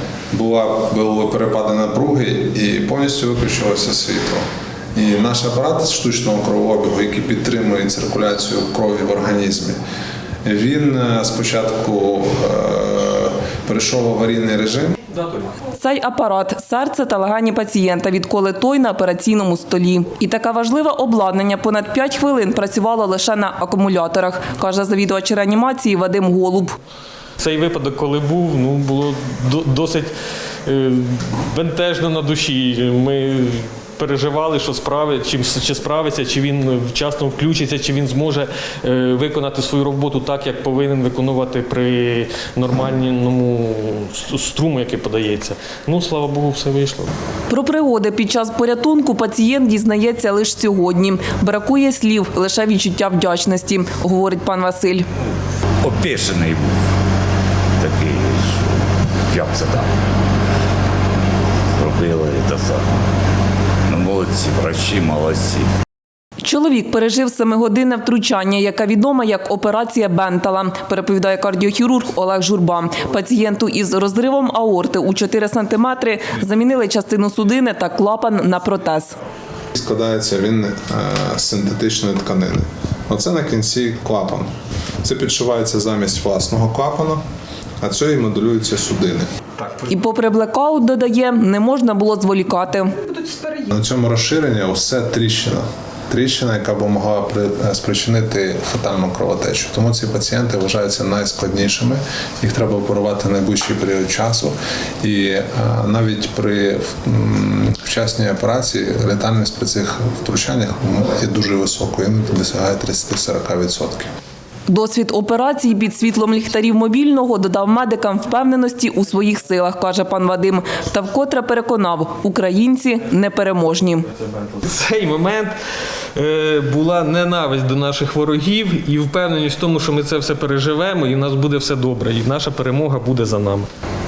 була були перепади напруги і повністю виключилося світло. І наш апарат штучного кровообігу, який підтримує циркуляцію крові в організмі, він е, спочатку е, перейшов в аварійний режим. Цей апарат серце та легені пацієнта, відколи той на операційному столі. І таке важливе обладнання понад 5 хвилин працювало лише на акумуляторах, каже завідувач реанімації Вадим Голуб. Цей випадок, коли був, ну було до- досить е, бентежно на душі. Ми переживали, що справи, чи, чи справиться, чи він вчасно включиться, чи він зможе е, виконати свою роботу так, як повинен виконувати при нормальному струму, який подається. Ну, слава Богу, все вийшло. Про пригоди під час порятунку пацієнт дізнається лише сьогодні. Бракує слів, лише відчуття вдячності, говорить пан Василь. опішений був такий, що як це так? Молодці, врачі, молодці. Чоловік пережив семигодинне втручання, яке відома як операція Бентала, переповідає кардіохірург Олег Журба. Пацієнту із розривом аорти у 4 сантиметри замінили частину судини та клапан на протез. Складається він е, з синтетичної тканини. Оце на кінці клапан. Це підшивається замість власного клапана, а це і моделюються судини. І попри блекаут, додає, не можна було зволікати. На цьому розширенні усе тріщина. Тріщина, яка б могла е, спричинити фатальну кровотечу. Тому ці пацієнти вважаються найскладнішими. Їх треба оперувати в найближчий період часу. І е, навіть при вчасній операції летальність при цих втручаннях є дуже високою, досягає 30-40%. Досвід операції під світлом ліхтарів мобільного додав медикам впевненості у своїх силах, каже пан Вадим. Та вкотре переконав, українці непереможні. цей момент е, була ненависть до наших ворогів і впевненість в тому, що ми це все переживемо, і в нас буде все добре, і наша перемога буде за нами.